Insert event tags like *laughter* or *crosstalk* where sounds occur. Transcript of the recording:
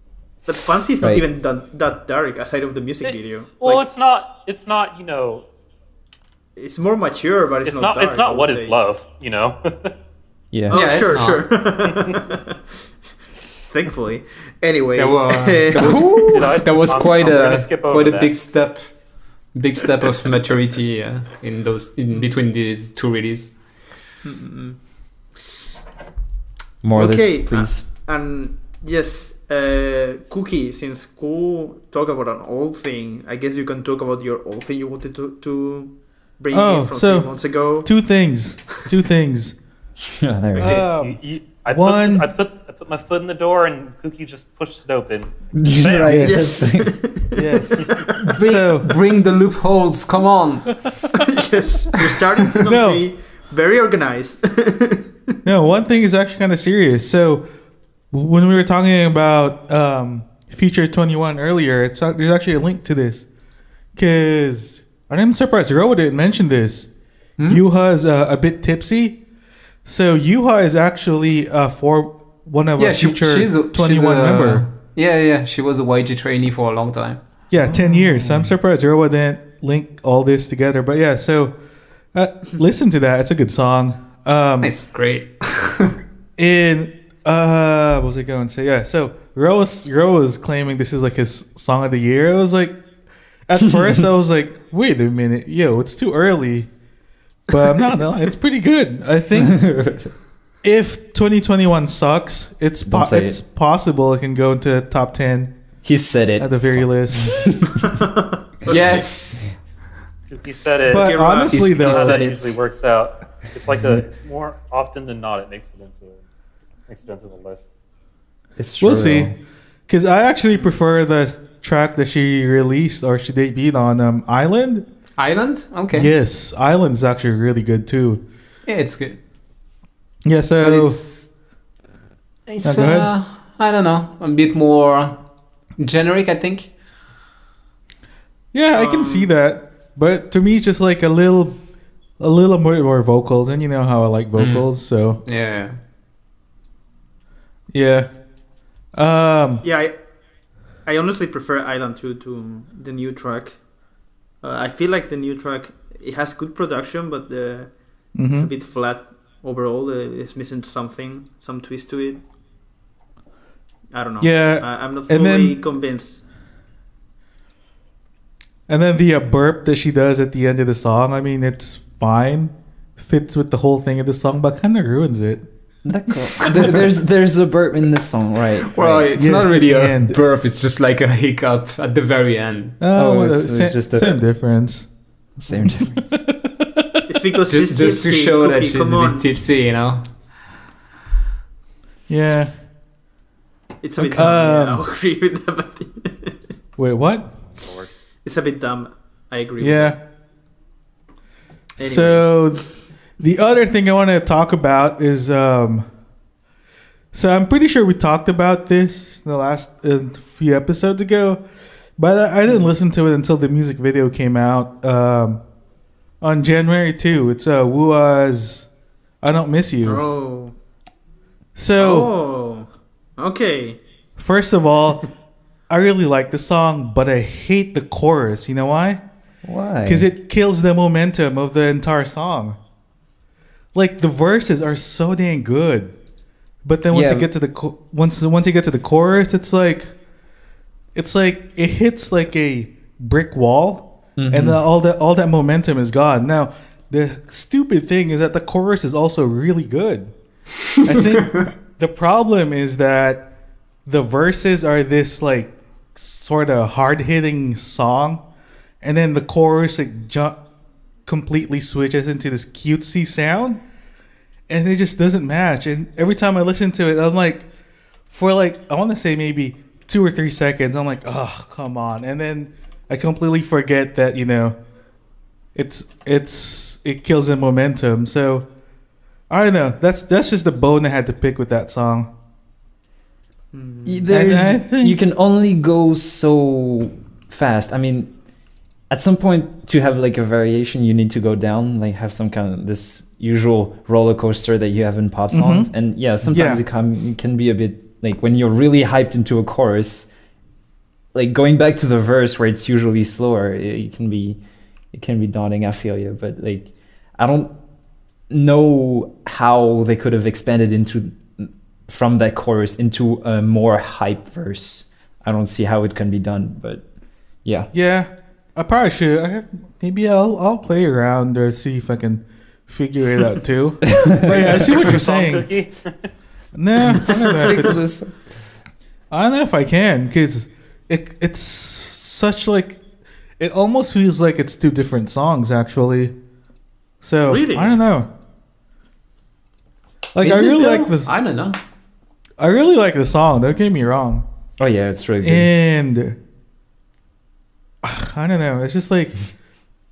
but Fancy is not Right. even that, that dark aside of the music It- video. Well, Like, it's not it's not you know it's, more mature, but it's, it's not dark, it's not I what would is say. love you know. *laughs* Yeah. Oh, Yeah, it's sure, *laughs* not. sure. Thankfully, anyway, There *laughs* were- uh, *laughs* there was- Did I- that was I'm- quite I'm a gonna skip over quite a that. big step, big step of maturity uh, in those in between these two releases. Mm. More of Okay, uh, this, please. And yes, uh, Cookie, since Cool talked about an old thing, I guess you can talk about your old thing you wanted to, to bring Oh, in from so- three months ago. *laughs* Two things. Two things. *laughs* Yeah, Oh, there it is. Um, You- you- I one- put, I put I put my foot in the door and Cookie just pushed it open. Right, yes. *laughs* that's the- yes. Bring, So- bring the loopholes! Come on! *laughs* yes, you're starting season *laughs* No. three very organized. *laughs* No, one thing is actually kind of serious. So when we were talking about um, Future 21 earlier, it's uh, there's actually a link to this. Because I'm surprised Roa didn't mention this. Hmm? Yuha is uh, a bit tipsy. So Yuha is actually uh, for one of yeah, our she, Future she's a, 21 she's a, member. Yeah, yeah, she was a YG trainee for a long time. Yeah, 10 years. So I'm surprised Roa didn't link all this together. But yeah, so uh, listen to that. It's a good song. Um, It's great. in uh what was I going to say? Yeah, so Ro was Ro was claiming this is like his song of the year. It was like at first I was like, wait a minute, yo, it's too early. But I'm not no, it's pretty good. *laughs* I think if 2021 sucks, it's po- Don't say it's possible it can go into top 10 *laughs* he said it. at the very least. *laughs* yes, Cookie said it. But Give her a- honestly He's- That's how though, said- that it. usually works out. It's like a *laughs* it's more often than not it makes it into makes it into the list. It's true. we'll see. Cuz I actually prefer the track that she released or she debuted on um, Island. Island. Okay. Yes, Island's actually really good too. Yeah, it's good. Yeah, But so it's it's Oh, go ahead. uh, I don't know a bit more generic. I think. yeah, I can see that. But to me, it's just like a little, a little more, more vocals, and you know how I like vocals, so Yeah. yeah. Um, yeah, I, I honestly prefer Island 2 to the new track. Uh, I feel like the new track it has good production, but the it's a mhm. bit flat overall. Uh, it's missing something, some twist to it. I don't know. Yeah, I, I'm not fully and then- convinced. and then the uh, burp that she does at the end of the song. I mean, it's fine, fits with the whole thing of the song, but kind of ruins it. D'accord. There- there's there's a burp in this song, *laughs* right? Well, right. it's Yes, not at really the a end. burp. It's just like a hiccup at the very end. Oh, Oh, well, it's- it's sa- just a- same difference. same difference. It's because *laughs* Just, she's just to tipsy, show that Cookie, she's come a on. bit tipsy, you know. Yeah. It's a bit Okay. dumb. yeah, Um, I agree with that. But *laughs* Wait, what? it's a bit dumb. I agree. Yeah. With that. Anyway, So the other thing I want to talk about is um so I'm pretty sure we talked about this in the last uh, few episodes ago, but I I didn't listen to it until the music video came out um on January 2. It's uh Wua's I don't miss you. bro. So, Oh. Okay. first of all, I really like the song, but I hate the chorus. You know why? Why? because it kills the momentum of the entire song. Like the verses are so dang good, but then once Yeah. you get to the cho- once once you get to the chorus, it's like it's like it hits like a brick wall, and then all that all that momentum is gone. Now The stupid thing is that the chorus is also really good. I think the problem is that the verses are this like sort of hard hitting song, and then the chorus like ju- completely switches into this cutesy sound, and it just doesn't match. And every time I listen to it, I'm like, for like I want to say maybe two or three seconds, I'm like, oh come on, and then I completely forget that you know, it's it's it kills in momentum. So I don't know. That's that's just the bone I had to pick with that song. Hmm. Y- There's, I think- you can only go so fast. I mean, at some point to have like a variation, you need to go down, like have some kind of this usual roller coaster that you have in pop songs. Mm-hmm. And yeah, sometimes Yeah. it can, can be a bit like when you're really hyped into a chorus, like going back to the verse where it's usually slower, it, it can be, it can be daunting. I feel you, but like, I don't know how they could have expanded into from that chorus into a more hype verse. I don't see how it can be done, but yeah. Yeah, I probably should. I, maybe I'll I'll play around or see if I can figure it out *laughs* too. but yeah, I see what you're Song saying. cookie. No, *laughs* I don't know if Fix it's this. I don't know if I can because it it's such like it almost feels like it's two different songs actually. So Really? I don't know. Like Is I it really though? like this. I don't know. I really like the song. Don't get me wrong. *laughs* Oh yeah, it's really good. Eh. And I don't know. It's just like